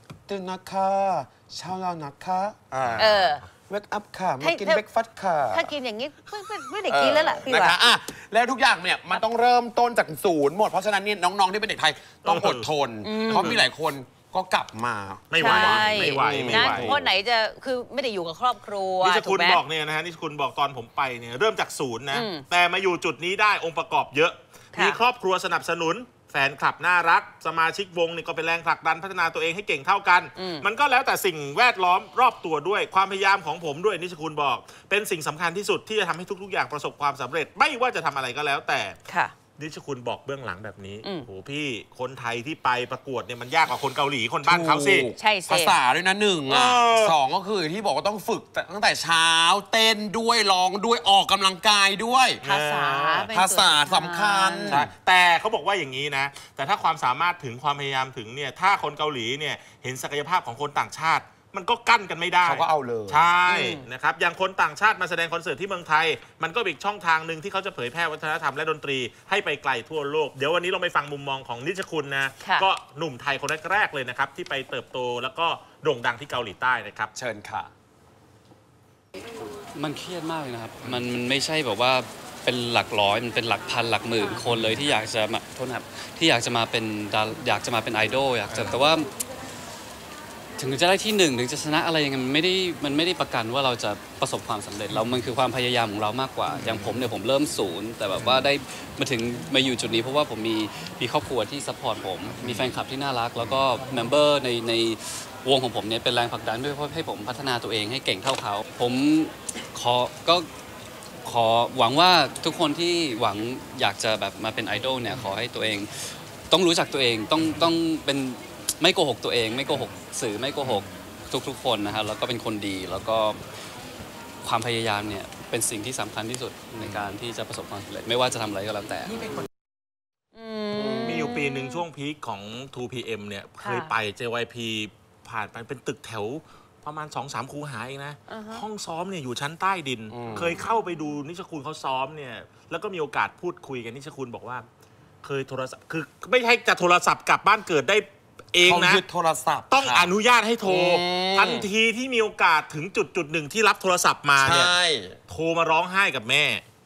ตื่นนะคะเช้าแล้วนะคะอ่าเออ เวกอัพค่ะให้มากินถ้าเบรกฟัสค่ะ ถ้ากินอย่างนี้ไม่ไม่ไม่ได้กินแล้วล่ะพี่นะว่า คะอะแล้วทุกอย่างเนี่ยมันต้องเริ่มต้นจากศูนย์หมด เพราะฉะนั้นเนี่ยน้อง ๆ ที่เป็นเด็กไทยต้องอดทน เพราะมีหลายคนก็กลับมา ไม่ไหวใช่ ไม่ไหวไม่นะไหวเพราะไหนจะคือไม่ได้อยู่กับครอบครัวนี่จะถูคุกณไหม บอกเนี่ยนะฮะนี่คุณบอกตอนผมไปเนี่ยเริ่มจากศูนย์นะ อืมแต่มาอยู่จุดนี้ได้องค์ประกอบเยอะ ค่ะ มีครอบครัวสนับสนุน แฟนคลับน่ารัก สมาชิกวงนี่ก็เป็นแรงผลักดันพัฒนาตัวเองให้เก่งเท่ากัน มันก็แล้วแต่สิ่งแวดล้อมรอบตัวด้วยความพยายามของผมด้วยนิชคุณบอก เป็นสิ่งสำคัญที่สุดที่จะทำให้ทุก ๆ อย่างประสบความสำเร็จ ไม่ว่าจะทำอะไรก็แล้วแต่ค่ะ นิชคุณบอกเบื้องหลังแบบนี้อืมโอ้โหพี่คนไทยที่ไปประกวดเนี่ยมันยากกว่าคนเกาหลีคนบ้านเขาสิ ถูกใช่สิ ภาษาด้วยนะหนึ่งอะเออ สองก็คือที่บอกว่าต้องฝึกแต่ตั้งแต่เช้า เต้นด้วยร้องด้วยออกกำลังกายด้วย ภาษาเป็นภาษาส่วนสำคัญ ใช่แต่เขาบอกว่าอย่างนี้นะ แต่ถ้าความสามารถถึงความพยายามถึงเนี่ย ถ้าคนเกาหลีเนี่ย เห็นศักยภาพของคนต่างชาติ มันก็กั้นกันไม่ได้เขาก็เอาเลยใช่อืมนะครับอย่างคนต่างชาติมาแสดงคอนเสิร์ตที่เมืองไทย มันก็เป็นอีกช่องทางหนึ่งที่เขาจะเผยแพร่วัฒนธรรมและดนตรีให้ไปไกลทั่วโลก เดี๋ยววันนี้เราไปฟังมุมมองของนิชคุณนะค่ะก็หนุ่มไทยคนแรกๆเลยนะครับที่ไปเติบโตแล้วก็โด่งดังที่เกาหลีใต้นะครับ เชิญค่ะ มันเครียดมากเลยนะครับ มันมันไม่ใช่แบบว่าเป็นหลักร้อยมันเป็นหลักพันหลักหมื่นคนเลยที่อยากจะมาโทษนะครับที่อยากจะมาเป็นดาอยากจะมาเป็นไอดอลอยากจะแต่ว่า ถึงจะได้ที่หนึ่งถึงจะชนะอะไรยังไงมันไม่ได้มันไม่ได้ประกันว่าเราจะประสบความสำเร็จเรามันคือความพยายามของเรามากกว่า อย่างผมเนี่ยผมเริ่มศูนย์ แต่แบบว่าได้มาถึงมาอยู่จุดนี้เพราะว่าผมมีมีครอบครัวที่ซัพพอร์ตผม มีแฟนคลับที่น่ารัก แล้วก็เมมเบอร์ในในวงของผมเนี่ยเป็นแรงผลักดันด้วยเพราะให้ผมพัฒนาตัวเองให้เก่งเท่าเขา ผมขอก็ขอหวังว่าทุกคนที่หวังอยากจะแบบมาเป็นไอดอลเนี่ยขอให้ตัวเอง ต้องรู้จักตัวเองต้องต้องเป็น ไม่โกหกตัวเอง ไม่โกหกสื่อไม่โกหกทุกๆ คนนะครับแล้วก็เป็นคนดีแล้วก็ความพยายามเนี่ยเป็นสิ่งที่สำคัญที่สุดในการที่จะประสบความสำเร็จไม่ว่าจะทำอะไรก็แล้วแต่อืมมีอยู่ปีหนึ่งช่วงพีคของ 2PM เนี่ยเคยไป JYP ผ่านไปเป็นตึกแถวประมาณ 2-3สามคูหาเองนะ อ่าฮะ ห้องซ้อมเนี่ยอยู่ชั้นใต้ดิน อืม เคยเข้าไปดูนิชคุณเขาซ้อมเนี่ย แล้วก็มีโอกาสพูดคุยกันนิชคุณบอกว่า เคยโทรศัพท์คือไม่ใช่จะโทรศัพท์กลับบ้านเกิดได้ เองเขานะยึดโทรศัพท์ต้องค่ะอนุญาตให้โทร อืม ทันทีที่มีโอกาสถึงจุดจุดหนึ่งที่รับโทรศัพท์มาใชเนี่ย่ โทรมาร้องไห้กับแม่